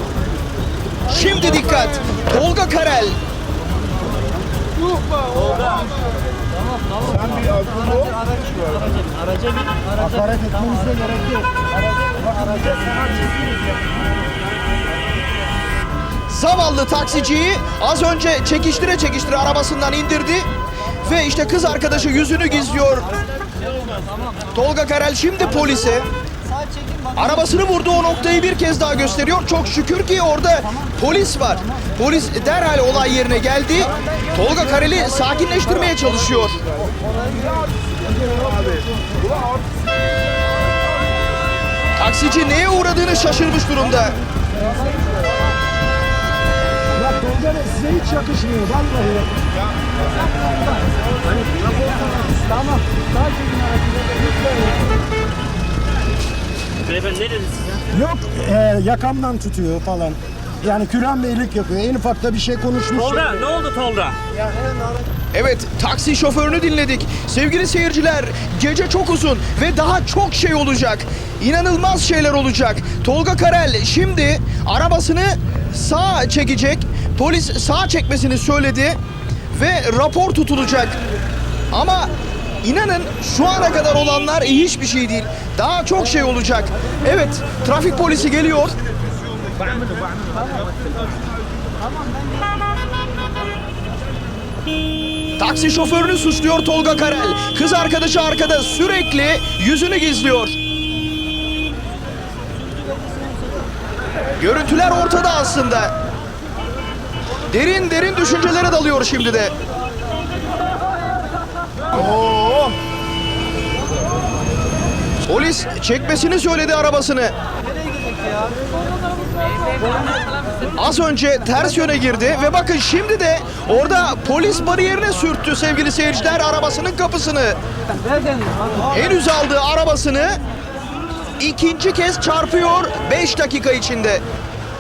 Şimdi dikkat. Tolga Karel Araca bin. Araca Hakaret etmenize. Araca zavallı taksiciyi az önce çekiştire çekiştire arabasından indirdi ve işte kız arkadaşı yüzünü gizliyor. Tolga Karel şimdi polise arabasını vurduğu o noktayı bir kez daha gösteriyor. Çok şükür ki orada polis var. Polis derhal olay yerine geldi. Tolga Karel'i sakinleştirmeye çalışıyor. Taksici neye uğradığını şaşırmış durumda. Ya Tolga Bey size hiç yakışmıyor. Vallahi. Tamam. Daha çekin Beyefendi ne dedi size? Yok e, yakamdan tutuyor falan. Yani Küren Beylik yapıyor. En ufakta bir şey konuşmuş. Tolga ne oldu Tolga? Evet, taksi şoförünü dinledik. Sevgili seyirciler, gece çok uzun ve daha çok şey olacak. İnanılmaz şeyler olacak. Tolga Karel şimdi arabasını sağa çekecek. Polis sağ çekmesini söyledi ve rapor tutulacak. Ama inanın şu ana kadar olanlar hiçbir şey değil. Daha çok şey olacak. Evet, trafik polisi geliyor. Taksi şoförünü suçluyor Tolga Karel. Kız arkadaşı arkada sürekli yüzünü gizliyor. Görüntüler ortada aslında. Derin derin düşüncelere dalıyor şimdi de. Polis çekmesini söyledi arabasını. Az önce ters yöne girdi ve bakın şimdi de orada polis bariyerine sürttü sevgili seyirciler arabasının kapısını. Henüz aldığı arabasını ikinci kez çarpıyor 5 dakika içinde.